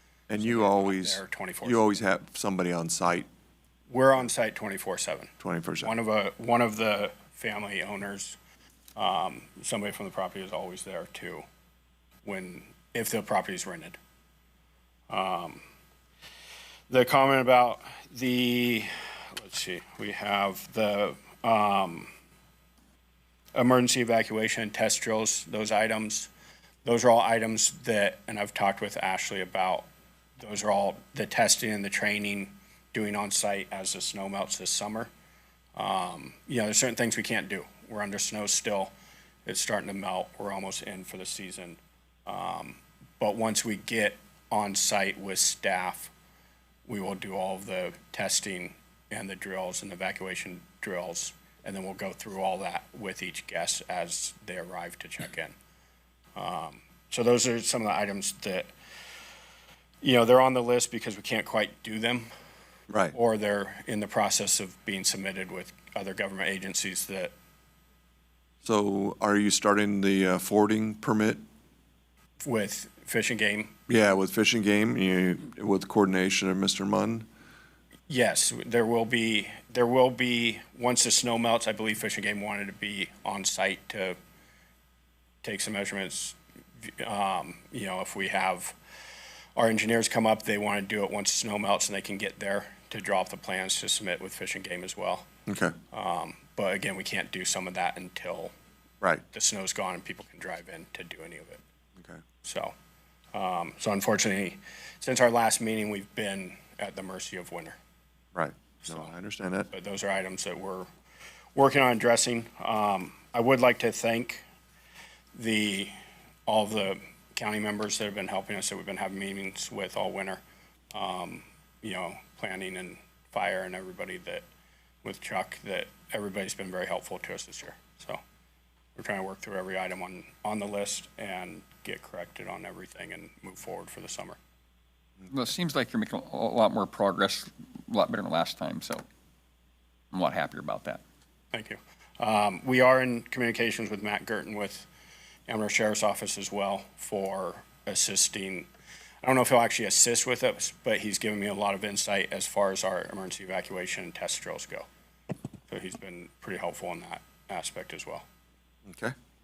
And you always, there 24. you always have somebody on site We're on site twenty-four seven. twenty-four One seven. of a, one of the family owners, um, somebody from the property is always there too, when, if the property is rented. Um, The comment about the, let's see, we have the, um, emergency evacuation, test drills, those items. Those are all items that, and I've talked with Ashley about, those are all the testing and the training doing on site as the snow melts this summer you know, there's certain things we can't do. We're under snow still. It's starting to melt. We're almost in for the season. Um, but once we get on site with staff, we will do all of the testing and the drills and evacuation drills. And then we'll go through all that with each guest as they arrive to check in. Um, so those are some of the items that, you know, they're on the list because we can't quite do them Right. or they're in the process of being submitted with other government agencies that, So are you starting the uh, forwarding permit? with Fish and Game, Yeah, with Fish and Game, you, with coordination of Mr. Munn? yes, there will be, there will be, once the snow melts, I believe Fish and Game wanted to be on site to take some measurements. Um, you know, if we have our engineers come up, they want to do it once the snow melts and they can get there to draw up the plans to submit with Fish and Game as well. Okay, Uh, But again, we can't do some of that until right, the snow's gone and people can drive in to do any of it. okay. So, um, so unfortunately, since our last meeting, we've been at the mercy of winter. Right. No, I understand that. But those are items that we're working on addressing. Um, I would like to thank the, all the county members that have been helping us, that we've been having meetings with all winter. Um, you know, planning and fire and everybody that, with Chuck, that everybody's been very helpful to us this year. So we're trying to work through every item on, on the list and get corrected on everything and move forward for the summer. Well, it seems like you're making a a lot more progress, a lot better than last time, so I'm a lot happier about that. Thank you. Um, We are in communications with Matt Gerton with Amherst Sheriff's Office as well for assisting. I don't know if he'll actually assist with us, but he's given me a lot of insight as far as our emergency evacuation and test drills go. So he's been pretty helpful in that aspect as well. Okay.